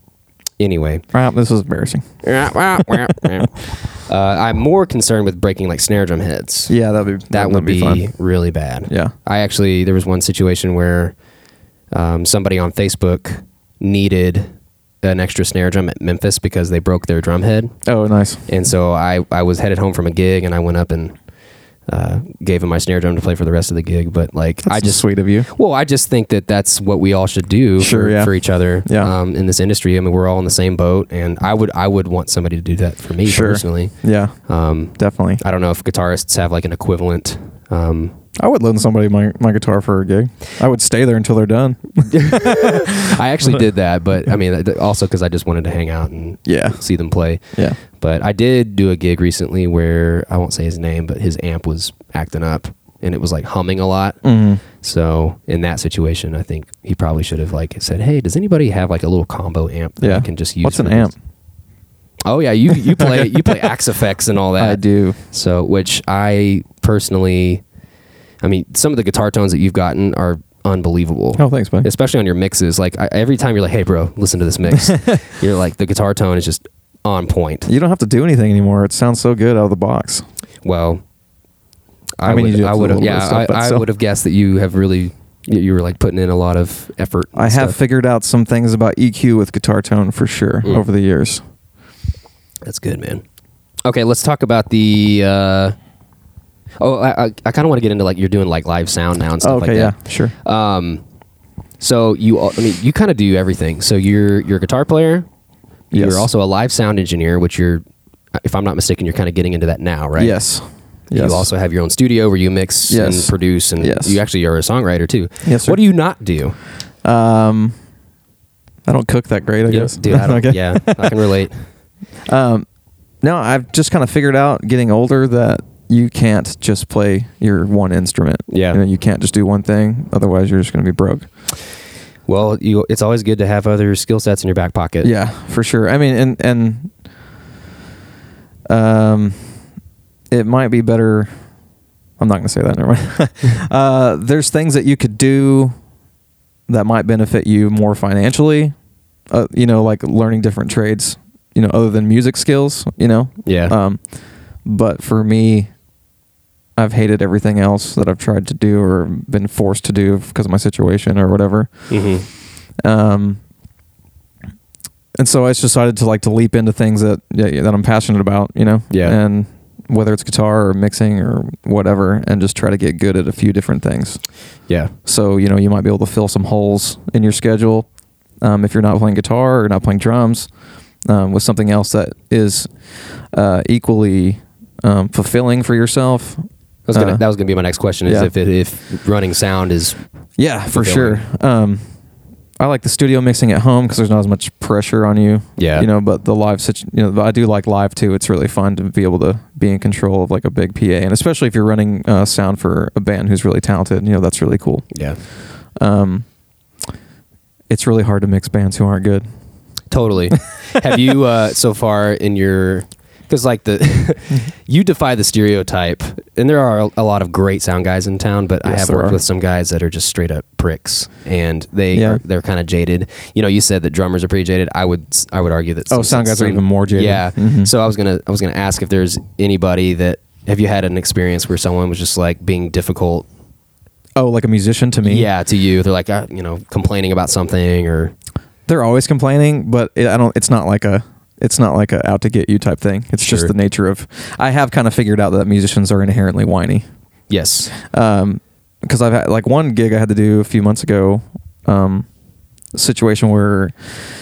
anyway, Ah, this is embarrassing. uh, I'm more concerned with breaking like snare drum heads. Yeah, that'd be that would be, fun. really bad. Yeah. I actually there was one situation where um, somebody on Facebook needed an extra snare drum at Memphis because they broke their drum head, Oh, nice. and so I I was headed home from a gig and I went up and uh, gave him my snare drum to play for the rest of the gig. But like I That's just sweet of you. well, I just think that that's what we all should do Sure, for, yeah. for each other Yeah. um, in this industry. I mean, we're all in the same boat, and I would I would want somebody to do that for me Sure. personally. Yeah, Um, definitely. I don't know if guitarists have like an equivalent. Um, I would loan somebody my, my guitar for a gig. I would stay there until they're done. I actually did that, but I mean, th- also because I just wanted to hang out and Yeah. see them play. Yeah. But I did do a gig recently where I won't say his name, but his amp was acting up and it was like humming a lot. Mm. So in that situation, I think he probably should have like said, "Hey, does anybody have like a little combo amp that Yeah. I can just use?" What's for an this?" amp? Oh yeah, you you play you play Axe Effects and all that. I do. So, which I personally, I mean, some of the guitar tones that you've gotten are unbelievable. Oh, thanks, man. Especially on your mixes, like I, every time you're like, "Hey, bro, listen to this mix," you're like, the guitar tone is just on point. You don't have to do anything anymore. It sounds so good out of the box. Well, I mean, you would, do I have to would, do a little yeah, bit of stuff, I, but I so- would have guessed that you have really, you you were like putting in a lot of effort. and I have stuff. figured out some things about EQ with guitar tone for sure Mm. over the years. That's good, man. Okay, let's talk about the. Uh, oh, I, I, I kind of want to get into like you're doing like live sound now and stuff okay, like that. yeah, sure. Um, so you, al- I mean, you kind of do everything. So you're you're a guitar player. Yes. You're also a live sound engineer, which you're, if I'm not mistaken, you're kind of getting into that now, right? Yes. You Yes. also have your own studio where you mix Yes. and produce, and Yes. you actually are a songwriter too. Yes, sir. What do you not do? Um, I don't cook that great, I You guess. don't- dude, I don't, Okay. yeah, I can relate. Um, no, I've just kind of figured out getting older that you can't just play your one instrument. Yeah. You, know, you can't just do one thing. Otherwise, you're just going to be broke. Well, you, it's always good to have other skill sets in your back pocket. Yeah, for sure. I mean, and and um, it might be better. I'm not going to say that. Never mind. uh, there's things that you could do that might benefit you more financially. Uh, you know, like learning different trades. You know, other than music skills. You know. Yeah. Um, but for me, I've hated everything else that I've tried to do or been forced to do because of my situation or whatever Mhm. um, and so I just decided to like to leap into things that yeah, yeah, that I'm passionate about, you know, Yeah. and whether it's guitar or mixing or whatever, and just try to get good at a few different things. Yeah. So you know, you might be able to fill some holes in your schedule um, if you're not playing guitar or not playing drums um, with something else that is uh, equally um, fulfilling for yourself. That was gonna, Uh, that was gonna be my next question. Is yeah. if it, if running sound is Yeah, for Fulfilling. sure. Um, I like the studio mixing at home because there's not as much pressure on you. Yeah. you know, but the live, situ- you know, but I do like live too. It's really fun to be able to be in control of like a big PA, and especially if you're running uh, sound for a band who's really talented. You know, that's really cool. yeah Um, it's really hard to mix bands who aren't good. totally. Have you uh, so far in your because like the you defy the stereotype, and there are a lot of great sound guys in town, but I Yes, have there worked are. with some guys that are just straight up pricks, and they Yeah. are, they're kind of jaded. You know, you said that drummers are pretty jaded. I would s- I would argue that Oh, some- sound guys are some- even more jaded. Yeah. Mhm. So I was gonna I was gonna ask if there's anybody that have you had an experience where someone was just like being difficult Oh, like a musician to me. yeah to you they're like uh, you know complaining about something or they're always complaining, but it, I don't. It's not like a. It's not like a out to get you type thing. It's Sure. just the nature of. I have kind of figured out that musicians are inherently whiny. yes um because i've had like one gig i had to do a few months ago um a situation where